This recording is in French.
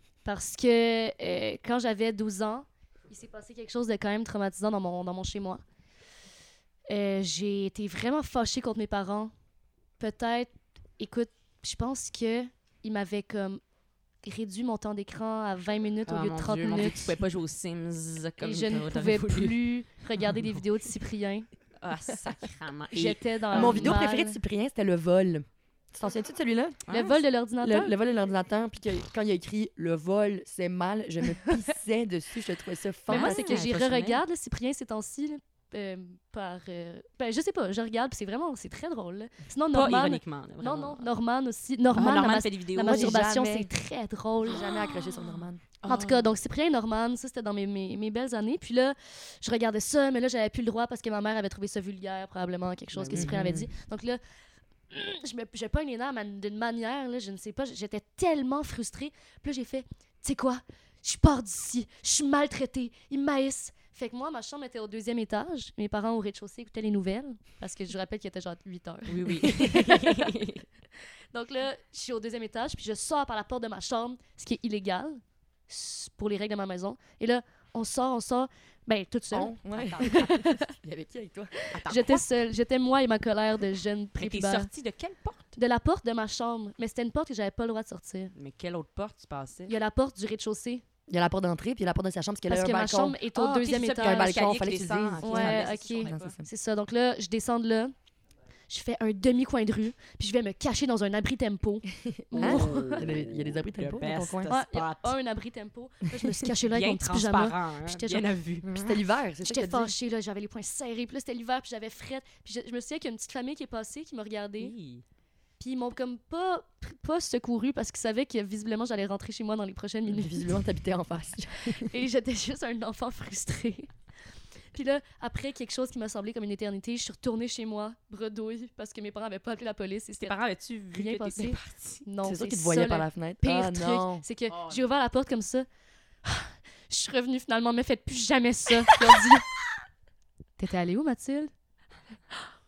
Parce que euh, quand j'avais 12 ans, il s'est passé quelque chose de quand même traumatisant dans mon, dans mon chez-moi. Euh, j'ai été vraiment fâchée contre mes parents. Peut-être, écoute, je pense que ils m'avaient comme réduit mon temps d'écran à 20 minutes au Ah, lieu mon de 30 Dieu, mon Dieu, minutes. tu pouvais pas jouer aux Sims comme et je ne t'aurais pouvais voulu. plus regarder des vidéos de Cyprien. Ah, sacrément. Et- J'étais dans Mon le vidéo mal. préférée de Cyprien, c'était le vol. Tu t'en souviens-tu de celui-là? hein? Le vol de l'ordinateur. Le, le vol de l'ordinateur, puis que- quand il a écrit le vol, c'est mal, je me pissais dessus, je trouvais ça Mais moi, fantastique. c'est que Ah, j'y impressionnant. re-regarde, là, Cyprien, ces temps-ci, là, euh, par... euh, ben, je sais pas, je regarde, puis c'est vraiment... C'est très drôle. là. Sinon, Pas Norman... ironiquement. là, non, vraiment. non, Norman aussi. Ah, Norman, la, Norman mas- fait des vidéos. la Moi, j'ai masturbation, jamais- c'est très drôle. J'ai jamais accroché sur Norman. En Ah. tout cas, donc Cyprien, Norman, ça, c'était dans mes, mes, mes belles années. Puis là, je regardais ça, mais là, j'avais plus le droit parce que ma mère avait trouvé ça vulgaire, probablement, quelque chose Ben que oui. Cyprien avait Mhm. dit. Donc là, je me j'ai pas une énorme man- d'une manière, là, je ne sais pas, j'étais tellement frustrée. Puis là, j'ai fait, tu sais quoi, je pars d'ici, je suis maltraitée, ils m'haïssent. Fait que moi, ma chambre était au deuxième étage. Mes parents au rez-de-chaussée écoutaient les nouvelles parce que je vous rappelle qu'il était genre 8 heures. Ah, Oui, oui. Donc là, je suis au deuxième étage, puis je sors par la porte de ma chambre, ce qui est illégal s- pour les règles de ma maison. Et là, on sort, on sort, ben toute seule. Ouais. Attends, Il y avait qui avec toi? J'étais seule, j'étais moi et ma colère de jeune Mais t'es prépubère. sortie de quelle porte? De la porte de ma chambre, mais c'était une porte que j'avais pas le droit de sortir. Mais quelle autre porte tu passais? Il y a la porte du rez-de-chaussée Il y a la porte d'entrée, puis il y a la porte de sa chambre, parce qu'elle parce a un que ma balcon. chambre est au Ah, ok, deuxième c'est ça, puis Il y a un étage. balcon, escalier fallait que qui tu le descend, dises. ok, Ouais, ça, je ok. savais Non, pas. c'est ça. C'est ça. Donc là, je descends de là. Je fais un demi-coin de rue, puis je vais me cacher dans un abri tempo. Hein? Ouh. Il y a des- il y a des abris tempo Le dans ton best. coin. Ah, Ouais, il y a spot. un abri tempo. Là, je me suis cachée là avec Bien mon petit pyjama. transparent. hein, Puis j'étais bien genre- à vue. Puis c'était l'hiver, c'est ça que J'étais t'as dit. fâchée, là, j'avais les poings serrés. Puis là, c'était l'hiver, puis j'avais frette. Puis je, je me souviens qu'il y a une petite famille qui est passée, qui m'a regardée. Oui. Puis ils m'ont comme pas, pas secouru parce qu'ils savaient que visiblement, j'allais rentrer chez moi dans les prochaines minutes. Visiblement, t'habitais en face. Et j'étais juste un enfant frustré. Puis là, après quelque chose qui m'a semblé comme une éternité, je suis retournée chez moi, bredouille, parce que mes parents avaient pas appelé la police. Et Tes c'était parents, as-tu vu Rien que t'étais passé. partie? non, C'est sûr qu'ils te ça voyaient le par la fenêtre. pire ah, truc. non. C'est que Oh, j'ai ouvert la porte comme ça. je suis revenue finalement, mais faites plus jamais ça. Puis on dit T'étais allée où, Mathilde